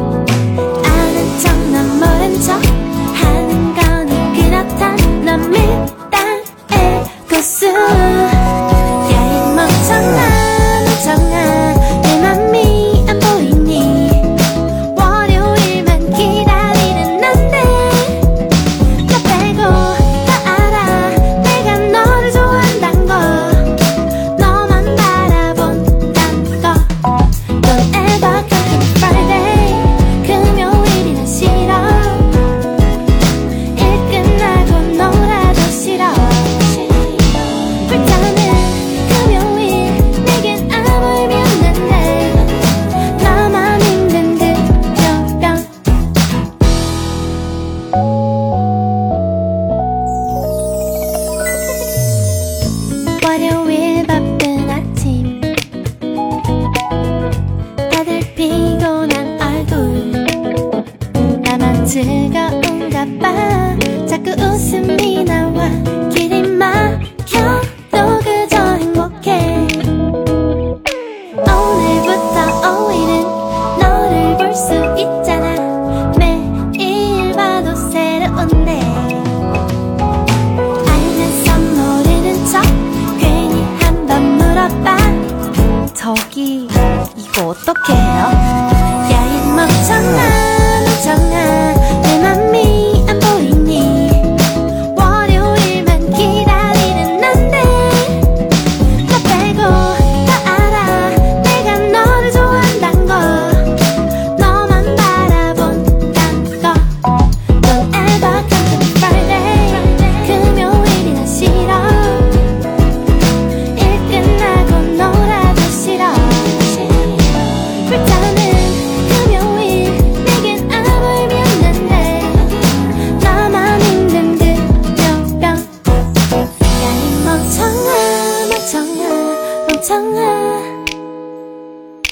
아는 척 난 모른 척 하는 거니 그렇다 넌 밀당의 고수 야이 멍청한 정아 내 맘이 안 보이니 월요일만 기다리는 난데 나 빼고 다 알아 내가 너를 좋아한단 거 너만 바라본단 거 Don't ever come to Friday 금요일이나 싫어 일 끝나고 놀아도 싫어 불타는 금요일 내겐 아무 의미 없는 날 나만 힘든 듯 여병 월요일 바쁜 아침 다들 피곤한 얼굴 나만 즐거운가 봐 자꾸 웃음이 나와 길이 막혀도 그저 행복해 오늘부터 오일은 너를 볼 수 있잖아 매일 봐도 새로운데 알면 썸 모르는 척 괜히 한 번 물어봐 저기 이거 어떡해요? 야이 멍청아 멍청아 내 맘이 안 보이니 월요일만 기다리는 난데 나 빼고 다 알아 내가 너를 좋아한단 거 너만 바라본단 거 Don't ever come to me Friday 금요일이나 싫어 일 끝나고 놀아도 싫어 불타는 금요일 내겐 아무 의미 없는 날 나만 힘든 듯 여병 야이 멍청아 멍청아 멍청아